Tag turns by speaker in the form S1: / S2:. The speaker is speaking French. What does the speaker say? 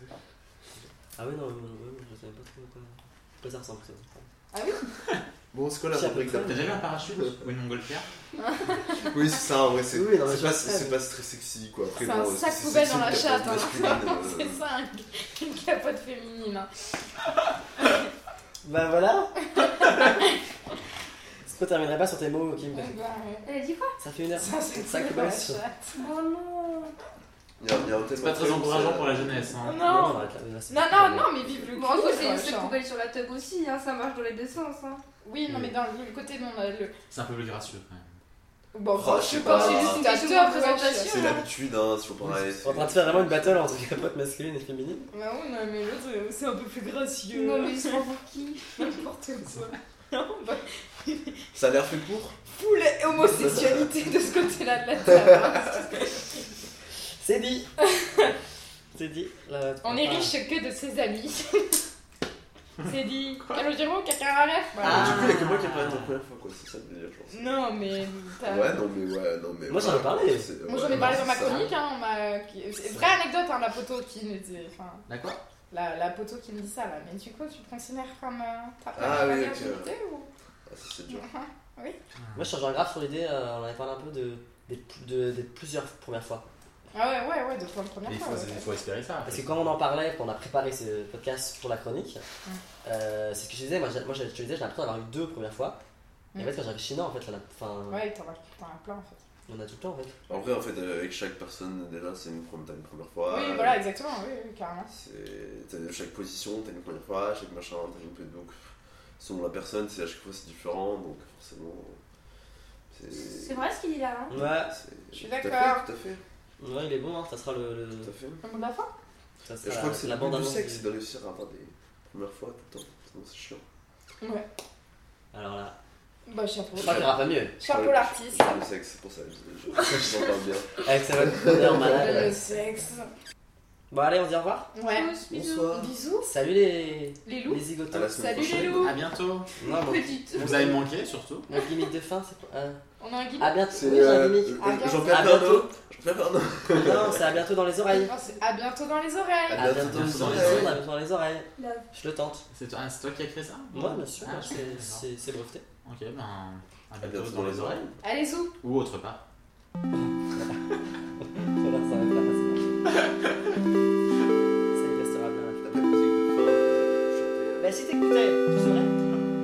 S1: Ah, ouais, non, mais moi, ouais, moi, je savais pas trop quoi. Quoi ça ressemble, ça
S2: Ah
S3: Bon, c'est quoi la
S1: C'est à
S3: rubrique
S1: peu près,
S4: T'as
S3: d'après
S4: déjà vu un parachute ou une montgolfière
S3: Oui, c'est ça, en vrai, c'est
S1: Oui, non, mais
S3: c'est
S1: je
S3: pas,
S1: sais.
S3: c'est pas très sexy quoi. Après,
S2: C'est un
S3: bon,
S2: sac
S3: c'est
S2: poubelle
S3: sexy,
S2: dans la
S3: une
S2: chatte. hein.
S3: capote masculine,
S2: C'est
S3: euh,
S2: ça, un- une capote féminine. hein.
S1: Bah voilà Est-ce qu'on terminerait pas sur tes mots, Kim
S2: Donc, bah, ouais.
S5: Elle a dit Eh, quoi
S1: Ça fait une heure.
S2: Ça c'est
S1: Ça
S2: cool,
S1: qui
S2: la
S1: bosse.
S2: chatte.
S5: Oh non
S3: il y a- il y a un
S4: C'est pas
S3: tellement de
S4: très
S3: trucs,
S4: encourageant
S3: c'est-
S4: pour la jeunesse. Hein.
S2: Non.
S1: on arrête là, là, c'est-
S2: Non, non, non, mais vive le
S5: Bon, en gros,
S2: cul,
S5: c'est
S2: quoi,
S5: une seule
S2: genre.
S5: poubelle sur la tub aussi, hein, ça marche dans les deux sens. Hein.
S2: Oui, non, mais dans le côté dont on a le.
S4: C'est un peu gracieux quand même.
S2: Bon,
S3: Oh,
S2: je
S3: je
S2: sais
S3: sais
S2: pas,
S3: pas.
S2: c'est juste une
S5: Ah, C'est
S2: question de
S5: une
S2: présentation.
S5: représentation.
S3: C'est l'habitude, hein, c'est toujours pareil.
S1: On est en train de faire vraiment une battle entre capote masculine et féminine.
S2: Bah oui, non, mais l'autre, c'est un peu plus gracieux.
S5: Non, mais c'est pour qui
S2: N'importe quoi. Non, bah,
S3: Ça a l'air fait court
S2: full homosexualité de ce côté-là de la hein, table.
S1: C'est dit C'est dit. Là,
S2: On
S3: Ah.
S2: est riche que de ses amis. C'est dit. Calogero, cacararef.
S3: Du
S2: Voilà.
S3: coup, il y a que moi qui ai parlé de la première fois quoi, c'est ça le délire, je pense.
S2: Non, mais. t'as-
S3: Ouais, non, mais ouais, non, mais.
S1: Moi, j'en ai
S3: ouais,
S1: parlé.
S3: c'est-
S2: Moi
S3: ouais,
S2: j'en ai
S3: non,
S2: parlé
S3: c'est
S2: dans ma
S3: ça.
S2: chronique, hein, on m'a- qui- c'est vraie anecdote, hein, la poteau qui nous dit, enfin,
S4: D'accord
S2: la, la poteau qui me dit ça là, mais du coup tu te considères comme euh, ta
S3: Ah oui, ok.
S2: virginité ou
S3: Ah, ça, c'est dur.
S1: Moi, je change grave sur l'idée, euh, on avait parlé un peu de, des, de- des plusieurs premières fois.
S2: Ah ouais, ouais, ouais, de fois de première
S4: Mais il
S2: fois.
S4: faut,
S2: ouais.
S4: il faut espérer ça.
S1: Parce que quand on en parlait, quand on a préparé ce podcast pour la chronique,
S2: Mm.
S1: euh, c'est ce que je disais, moi, j'ai- moi je te disais, j'ai l'impression d'avoir eu deux premières fois. Et en
S2: Mm.
S1: fait, quand j'ai réfléchi, non, en fait, là, enfin,
S2: Ouais, t'en as, t'en as plein en fait.
S1: on a tout le temps, en fait.
S3: En vrai, en fait, euh, avec chaque personne, déjà, c'est une première, t'as une première fois.
S2: oui, voilà, exactement, oui, oui, carrément.
S3: C'est- T'as chaque position, t'as une première fois, chaque machin, t'as une peu donc selon la personne, c'est à chaque fois c'est différent, donc forcément. Euh,
S5: C'est vrai ce qu'il dit là. Hein.
S1: Ouais,
S3: c'est-
S2: Je suis
S3: tout à fait,
S2: d'accord.
S3: Tout à fait,
S1: ouais il est bon, hein, ça sera le. le-
S3: tout à fait. Et
S2: Le mot de la fin
S1: ça
S3: je
S1: sera
S3: crois que c'est la bande du
S1: bande-annonce
S3: sexe,
S1: du-
S3: c'est de réussir à avoir des premières fois tout le temps. Sinon, c'est chiant.
S2: Ouais.
S1: Alors là,
S2: Bah chapeau.
S1: je crois qu'il n'y aura pas mieux.
S2: Chapeau
S3: Ouais,
S2: l'artiste.
S3: j'aime Le sexe, c'est pour ça que je je- je m'en parle bien.
S1: Excellent. Bonheur,
S2: Le
S1: malade.
S2: sexe.
S1: Bon, allez, on dit au revoir.
S2: Ouais.
S5: Tous, bisous.
S3: Bonsoir.
S2: Bisous,
S1: Salut les.
S2: les loups.
S1: Les zigotons.
S3: À la semaine
S2: Salut les
S3: prochaine.
S2: loups.
S4: À bientôt.
S1: Non, mon,
S5: Petite.
S4: Vous avez manqué surtout.
S1: mon gimmick de fin, c'est. quoi Euh,
S2: On a un guide.
S1: à bientôt.
S3: C'est
S1: Oui, j'ai un
S3: euh,
S1: gimmick.
S2: À bientôt.
S3: Jean-Pierre
S1: À bientôt. Ah
S3: Pernaut. Jean-Pierre Pernaut.
S1: Non, c'est à bientôt dans les oreilles.
S2: Non, c'est à bientôt dans les oreilles.
S3: À
S1: bientôt
S3: bientôt.
S1: dans les oreilles. À bientôt dans les oreilles.
S5: Love.
S1: Je le tente.
S4: C'est toi, ah, c'est toi qui as créé ça
S1: Moi, bien sûr, hein,
S4: Ah,
S1: c'est-
S4: d'accord.
S1: c'est c'est breveté.
S4: Ok, ben. Un
S3: À
S4: bientôt dans les oreilles.
S2: Allez zou.
S4: Ou autre part.
S1: Voilà, ça va être la Ça il restera bien.
S3: La musique de fin, euh, chantée, euh,
S1: euh, Bah si t'écoutais, tu saurais.